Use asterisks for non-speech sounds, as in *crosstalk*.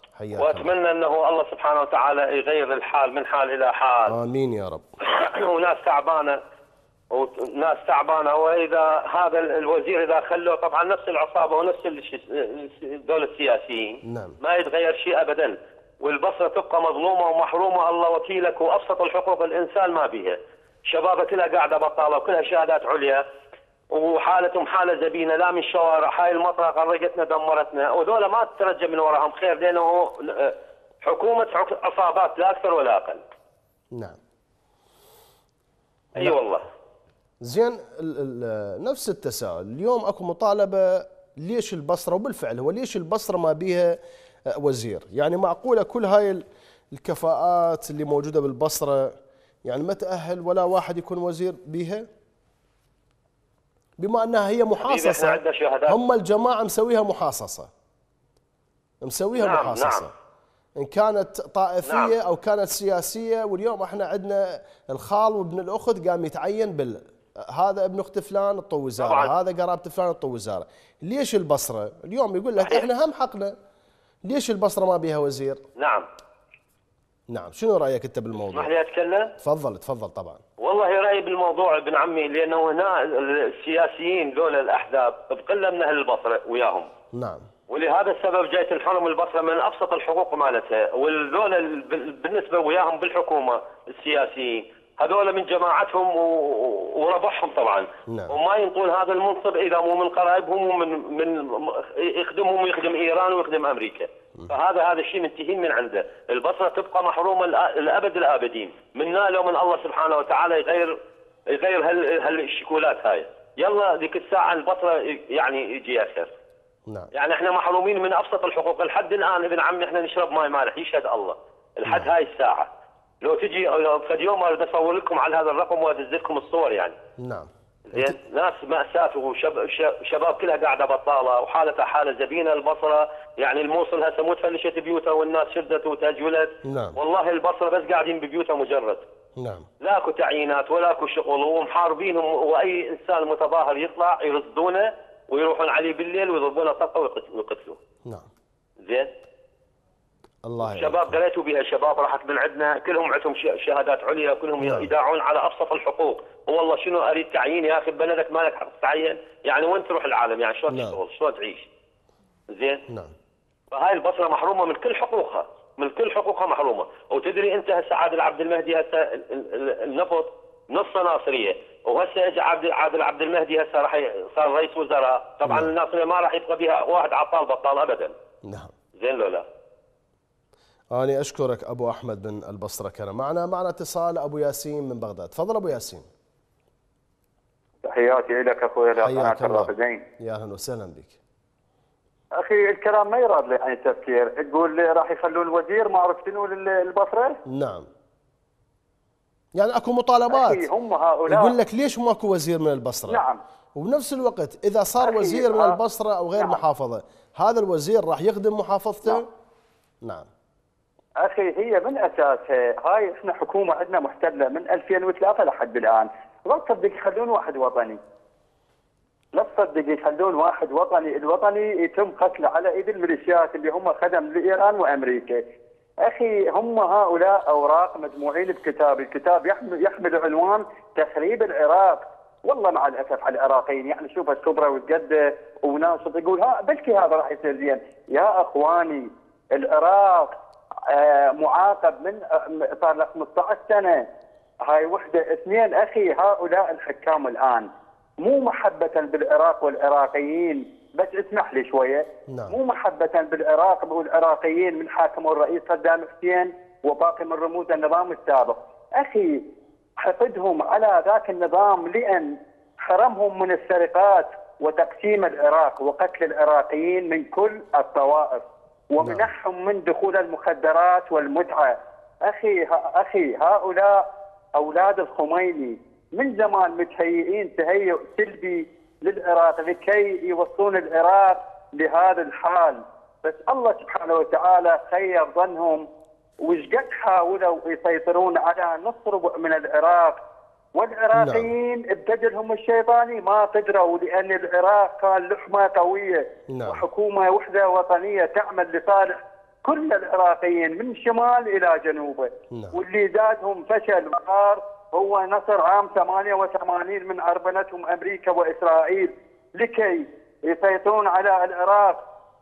حياك الله. وأتمنى أنه الله سبحانه وتعالى يغير الحال من حال إلى حال. آمين يا رب. *coughs* وناس تعبانة وناس تعبانة. وإذا هذا الوزير إذا خلوه طبعا نفس العصابة ونفس دول السياسيين. نعم. ما يتغير شيء أبدا. والبصرة تبقى مظلومة ومحرومة. الله وكيلك وأبسط الحقوق الإنسان ما بيها. شبابها كلها قاعدة بطالة وكلها شهادات عليا. وحالتهم حالة زبينة لا من شوارع. هاي المطرة غرقتنا دمرتنا. وذولا ما تترجى من وراهم خير لأنه حكومة عصابات لا أكثر ولا أقل. نعم. أي والله. زين نفس التساؤل اليوم أكو مطالبة ليش البصرة وبالفعل هو ليش البصرة ما بيها آه، وزير يعني معقولة كل هاي ال- الكفاءات اللي موجودة بالبصرة يعني ما تأهل ولا واحد يكون وزير بيها بما أنها هي محاصصة. هم الجماعة مسويها محاصصة مسويها نعم، محاصصة نعم. إن كانت طائفية نعم. أو كانت سياسية واليوم إحنا عندنا الخال وابن الأخت قام يتعين بال هذا ابن أخت فلان الطو وزاره. هذا قرابة فلان الطو وزاره ليش البصرة؟ اليوم يقول لك. إحنا هم حقنا. ليش البصرة ما بيها وزير؟ نعم. نعم. شنو رأيك أنت اسمح بالموضوع لي أتكلم؟ تفضل تفضل طبعا. والله رايي بالموضوع ابن عمي لأنه هنا السياسيين ذول الأحزاب بقله من أهل البصرة وياهم. نعم. ولهذا السبب جاي تنحرم البصرة من أبسط الحقوق مالتها والذول ال- بالنسبة وياهم بالحكومة السياسيين. هذول من جماعتهم وربحهم طبعا. نعم. وما ينطون هذا المنصب إذا مو من قرايبهم ومن من يخدمهم ويخدم إيران ويخدم أمريكا. فهذا هذا الشيء منتهين من عنده. البصرة تبقى محرومة الأبد الآبدين. منا لو من الله سبحانه وتعالى يغير يغير هال هالشكولات هاي. يلا ذيك الساعة البصرة يعني يجي ياسر نعم. يعني إحنا محرومين من أبسط الحقوق. لحد الآن ابن عمي إحنا نشرب ماي مالح يشهد الله. لحد هاي الساعة. لو تجي لو فد يوم اريد اصور لكم على هذا الرقم وادز لكم الصور يعني. نعم. زين ناس مأساة وشباب كلها قاعدة بطالة وحالتها حالة زبينة البصرة يعني الموصل هسه مو تفلشت بيوتها والناس شدت وتاجلت نعم. والله البصرة بس قاعدين ببيوتها مجرد. نعم. لا اكو تعيينات ولا اكو شغل ومحاربينهم وأي إنسان متظاهر يطلع يرصدونه ويروحون عليه بالليل ويضربونه طلقه ويقت- ويقتلوه. نعم. زين؟ الله يعينك. شباب دريتوا بها شباب راحت من عندنا. كلهم عندهم شهادات عليا كلهم نعم. يداعون على أبسط الحقوق. والله شنو أريد تعيين يا أخي؟ ببلدك مالك حق تعين. يعني وين تروح العالم؟ يعني شلون نعم. تشتغل؟ شلون تعيش؟ زين؟ نعم. فهاي البصرة محرومة من كل حقوقها. من كل حقوقها محرومة. وتدري أنت هسه عادل عبد المهدي هسه ال- ال- النفط نص ناصرية. وهسه اجى عبد عادل عبد المهدي هسه راح صار رئيس وزراء. طبعا نعم. الناصرية ما راح يبقى بها واحد عطال بطال ابدا. نعم. زين لو لا أنا أشكرك أبو أحمد من البصرة كان معنا معنا اتصال أبو ياسين من بغداد. تفضل أبو ياسين. تحياتي لك قناة الله. الرافدين. يا أهلا وسهلا بك. أخي الكلام ما يراد له يعني تفكير تقول لي راح يخلون الوزير ما أعرف شنو لل- البصرة؟ نعم. يعني أكو مطالبات. أخي هم هؤلاء يقول لك ليش ماكو وزير من البصرة؟ نعم. وبنفس الوقت إذا صار أخي، وزير من ها- البصرة أو غير نعم. محافظة هذا الوزير راح يخدم محافظته؟ نعم. نعم. أخي هي من أساسها؟ هاي إحنا حكومة عندنا محتلة من 2003 لحد الآن. لا تصدق يخلون واحد وطني. لا تصدق يخلون واحد وطني. الوطني يتم قتله على إيد الميليشيات اللي هم خدم لإيران وأمريكا. أخي هم هؤلاء أوراق مجموعين بكتاب. الكتاب يحمل, عنوان تخريب العراق. والله مع الأسف على العراقيين. يعني شوف الكبرى والجدة وناشط يقول ها بلكي هذا راح يصير زين. يا أخواني العراق معاقب من آه صار له 15 سنة. هاي وحدة اثنين أخي هؤلاء الحكام الآن. مو محبة بالعراق والعراقيين. بس اسمح لي شوية. نعم. مو محبة بالعراق والعراقيين من حاكموا الرئيس صدام حسين وباقي من رموز النظام السابق. أخي حقدهم على ذاك النظام لأن حرمهم من السرقات وتقسيم العراق وقتل العراقيين من كل الطوائف. ومنحهم من دخول المخدرات والمتعة. أخي أخي هؤلاء أولاد الخميني من زمان متهيئين تهيؤ سلبي للعراق لكي يوصلون العراق لهذا الحال. بس الله سبحانه وتعالى خير ظنهم. وش قد حاولوا يسيطرون على نص ربع من العراق والعراقيين نعم. ابتدلهم الشيطاني ما قدروا لأن العراق كان لحمة قوية نعم. وحكومة وحدة وطنية تعمل لصالح كل العراقيين من شمال إلى جنوبه نعم. واللي زادهم فشل وصار هو نصر عام 88 من أربنتهم أمريكا وإسرائيل لكي يسيطرون على العراق